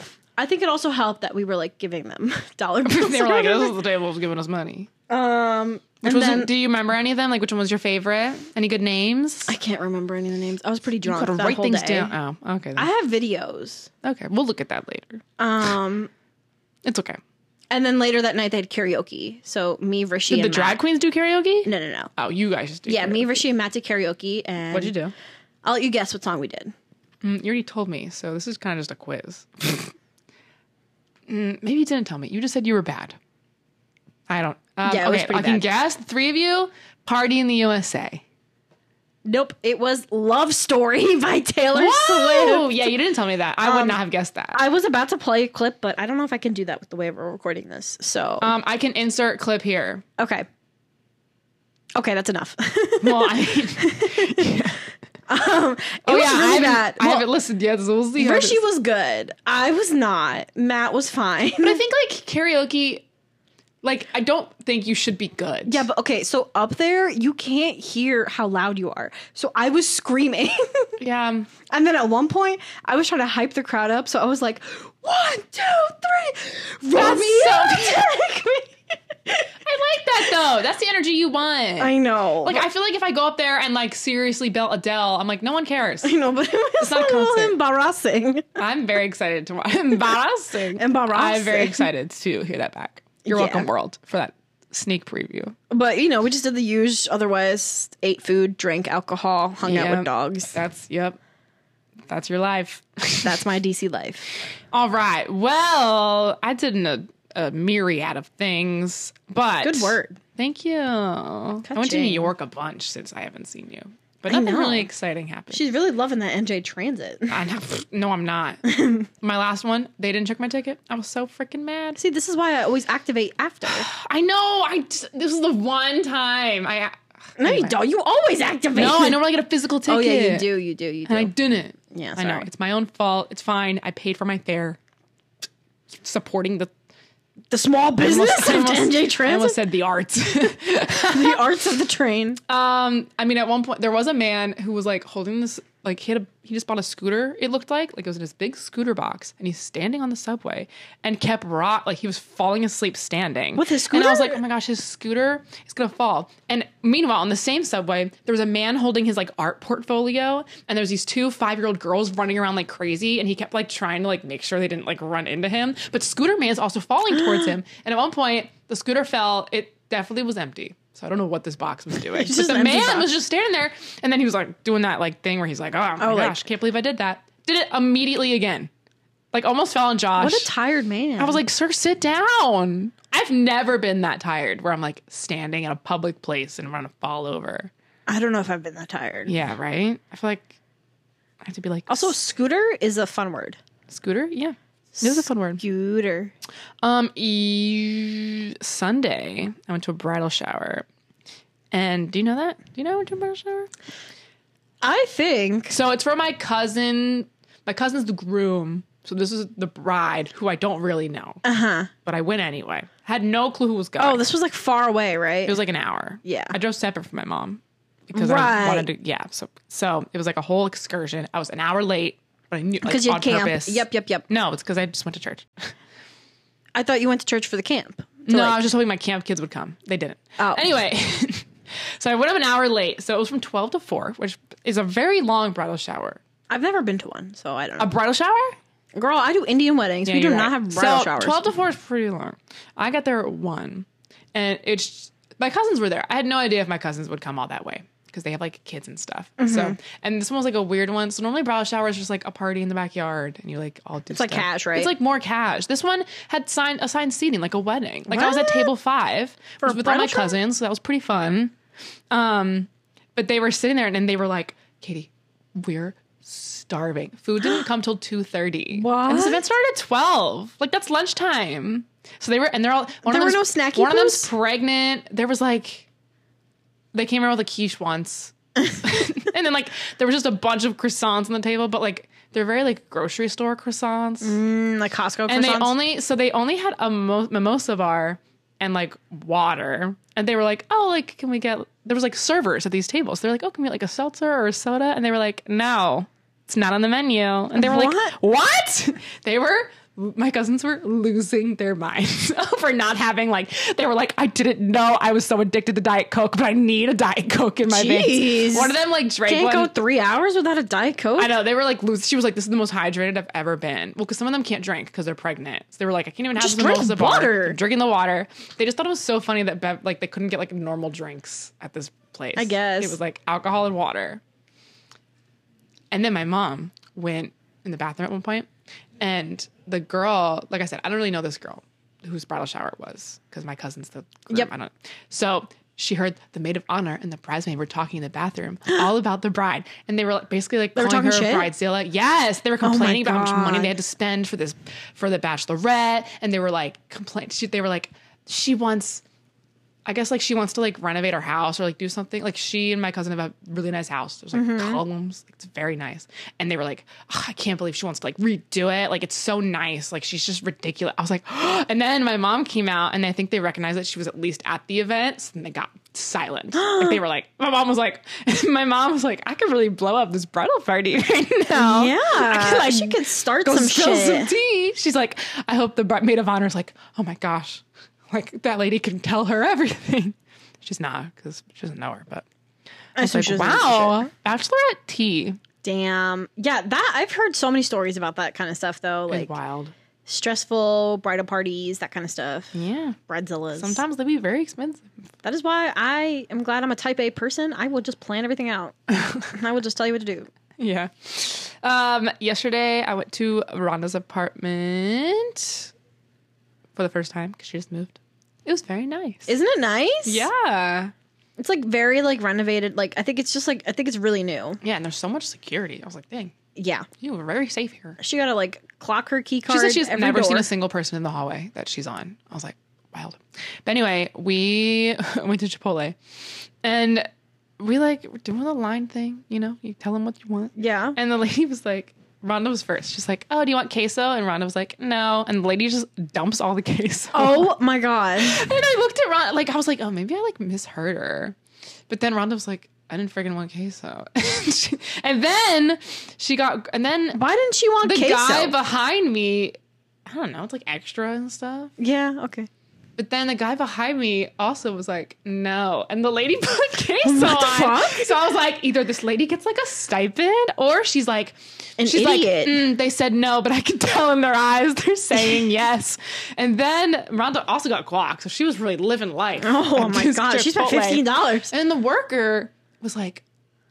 I think it also helped that we were like giving them dollar bills. They were like, this is the table that's giving us money. um, Which and was then, do you remember any of them? Like, which one was your favorite? Any good names? I can't remember any of the names. I was pretty drunk. Gotta that write whole things day. down. Oh, okay. I Then. have videos. okay, we'll look at that later. Um, It's okay. And then later that night they had karaoke. So me, Rishi, Did and the drag Matt. queens do karaoke? No, no, no. Oh, you guys just do. Yeah, karaoke. me, Rishi, and Matt did karaoke. And What'd you do? I'll let you guess what song we did. Mm, you already told me, so this is kind of just a quiz. Mm, maybe you didn't tell me. You just said you were bad. I don't. Um, Yeah, yeah, it was okay, pretty I can bad. guess. The three of you, "Party in the USA." Nope, it was "Love Story" by Taylor Whoa! Swift. Yeah, you didn't tell me that. I Um, would not have guessed that. I was about to play a clip, but I don't know if I can do that with the way we're recording this. So um, I can insert clip here. okay, okay, that's enough. Well, I mean, Um, it oh was yeah, I really haven't, bad. I Well, haven't listened yet, so we'll see. how Rishi this- was good. I was not. Matt was fine. But I think like karaoke, like I don't think you should be good. Yeah, but okay, so up there you can't hear how loud you are. So I was screaming. yeah. um, And then at one point, I was trying to hype the crowd up, so I was like, one, two, three, That's Romeo, so- take me. I like that though. That's the energy you want. I know. like I feel like if I go up there and like seriously belt Adele, I'm like no one cares. I know, but it was not a a little concert. embarrassing. I'm very excited to watch. Embarrassing. I'm very Embarrassing. excited to hear that back. You're Yeah. welcome, world, for that sneak preview. But, you know, we just did the use. Otherwise, ate food, drank alcohol, hung out Yep. with dogs. That's yep. That's your life. That's my DC life. All right. Well, I did a, a myriad of things, but Good word. Thank you. I went to New Ka-ching. York a bunch since I haven't seen you, but I nothing know. really exciting happened. She's really loving that NJ Transit. I know. No, I'm not. my last one, they didn't check my ticket. I was so freaking mad. See, this is why I always activate after. I know. I just, this is the one time I No, you don't. You always activate. no. I normally get a physical ticket. Oh, yeah, you do. You do. You do. and I didn't. Yeah, I know. sorry. It's my own fault. It's fine. I paid for my fare. Supporting the the small business I of NJ I almost Transit. said the arts. the arts of the train. um, I mean, at one point there was a man who was like holding this, like he had a, he just bought a scooter. It looked like like it was in his big scooter box, and he's standing on the subway and kept rock like he was falling asleep standing With his And I was scooter? like, oh my gosh, his scooter is gonna fall. And meanwhile, on the same subway, there was a man holding his like art portfolio, and there's these two five year old girls running around like crazy, and he kept like trying to like make sure they didn't like run into him. But Scooter Man is also falling towards him, and at one point, the scooter fell. It definitely was empty. So I don't know what this box was doing. It's but just the an empty man box. was just standing there, and then he was like doing that like thing where he's like, "Oh my Oh, like- gosh, can't believe I did that." Did it immediately again, like almost fell on Josh. What a tired man. I was like, sir, sit down. I've never been that tired where I'm like standing in a public place and I'm gonna fall over. I don't know if I've been that tired. Yeah, right? I feel like I have to be like Also, scooter is a fun word. scooter? Yeah. This is a fun word. Scooter. Um e- Sunday, I went to a bridal shower. And do you know that? Do you know I went to a bridal shower? I think. So it's for my cousin. My cousin's the groom. So this is the bride who I don't really know. Uh huh. But I went anyway. Had no clue who was going. Oh, this was like far away, right? It was like an hour. Yeah. I drove separate from my mom because Right. I wanted to. Yeah. So so it was like a whole excursion. I was an hour late, but I knew like, because you on had camp. purpose. Yep, yep, yep. No, it's because I just went to church. I thought you went to church for the camp. To, No, like- I was just hoping my camp kids would come. They didn't. Oh. Anyway, so I went up an hour late. So it was from twelve to four, which is a very long bridal shower. I've never been to one, so I don't A know. bridal shower? Girl, I do Indian weddings. we Yeah, do you're not right. have bridal so, showers. 12 to 4 is pretty long. I got there at 1. And it's my cousins were there. I had no idea if my cousins would come all that way because they have like kids and stuff. Mm-hmm. So, and this one was like a weird one. So, normally, bridal shower is just like a party in the backyard and you like all do It's like cash, right? It's like more cash. This one had sign, assigned seating, like a wedding. Like I was at What? table five For a with all my bridal shower? cousins. So, that was pretty fun. Um, but they were sitting there and, and they were like, Katie, we're starving. Food didn't come till two thirty. What? And this event started at twelve. Like that's lunchtime. So they were, and they're all. One There of were them's- no snacky One of them's poops? pregnant. There was like, they came around with a quiche once, and then like there was just a bunch of croissants on the table, but like they're very like grocery store croissants, Mm, like Costco and they croissants. only so they only had a mo- mimosa bar and like water, and they were like, oh, like can we get? There was like servers at these tables. They're like, oh, can we get like a seltzer or a soda? And they were like, no, it's not on the menu. And they were like, What? what? They were. My cousins were losing their minds over not having like they were like I didn't know I was so addicted to Diet Coke, but I need a Diet Coke in my veins. Jeez. One of them like drank can't one. go three hours without a diet coke. I know they were like loose. She was like, "This is the most hydrated I've ever been." Well, because some of them can't drink because they're pregnant. So they were like, "I can't even have Just this drink mimosa bar." water. They're Drinking the water. They just thought it was so funny that Bev, like they couldn't get like normal drinks at this place. I guess. it was like alcohol and water. And then my mom went in the bathroom at one point, and the girl, like I said, I don't really know this girl whose bridal shower it was because my cousin's the groom. Yep. I don't. So she heard the maid of honor and the bridesmaid were talking in the bathroom all about the bride, and they were like, basically like were calling her talking a shit? Oh bridezilla. Yes, they were complaining about how much money God. they had to spend for this for the bachelorette, and they were like complain. She, they were like, she wants. I guess like she wants to like renovate her house or like do something. Like she and my cousin have a really nice house. There's like columns. It's very nice. And they were like, "Ugh, I can't believe she wants to like redo it. Like it's so nice. Like she's just ridiculous. I was like, and then my mom came out and I think they recognized that she was at least at the event. So then they got silent. like they were like, my mom was like, my mom was like, I could really blow up this bridal party right now. yeah, I could like she could start go some spill shit. some tea. She's like, I hope the bri- maid of honor's like, oh my gosh, like that lady can tell her everything. She's not because she doesn't know her, but I it's like, assume she doesn't know wow, bachelorette tea shit. Damn. Yeah, that I've heard so many stories about that kind of stuff though, is like wild. stressful bridal parties, that kind of stuff. Yeah, Bridezillas. sometimes they be very expensive. That is why I am glad I'm a type A person. I will just plan everything out. and I will just tell you what to do. Yeah. Um, yesterday I went to Rhonda's apartment for the first time because she just moved. It was very nice. Isn't it nice? yeah. It's like very like renovated. Like I think it's just like I think it's really new. Yeah, and there's so much security. I was like, dang, Yeah. you were very safe here. She got to like clock her key card. She said she's every never door. seen a single person in the hallway that she's on. I was like, wild. But anyway, we went to Chipotle and we like were doing the line thing, you know, you tell them what you want. Yeah. And the lady was like, Rhonda was first. She's like, Oh, do you want queso? And Rhonda was like, No. And the lady just dumps all the queso. oh my god. And I looked at Rhonda, like, I was like, Oh, maybe I like misheard her. But then Rhonda was like, I didn't freaking want queso. and, she- and then she got, and then Why didn't she want the queso? guy behind me, I don't know, it's like extra and stuff. yeah. Okay. But then the guy behind me also was like, no. And the lady put queso What the on. fuck? So I was like, either this lady gets like a stipend or she's like, An she's idiot. like, "Mm, they said no, but I could tell in their eyes they're saying yes. And then Rhonda also got guac. So she was really living life. Oh at my this god. She spent Chipotle. fifteen dollars. And the worker was like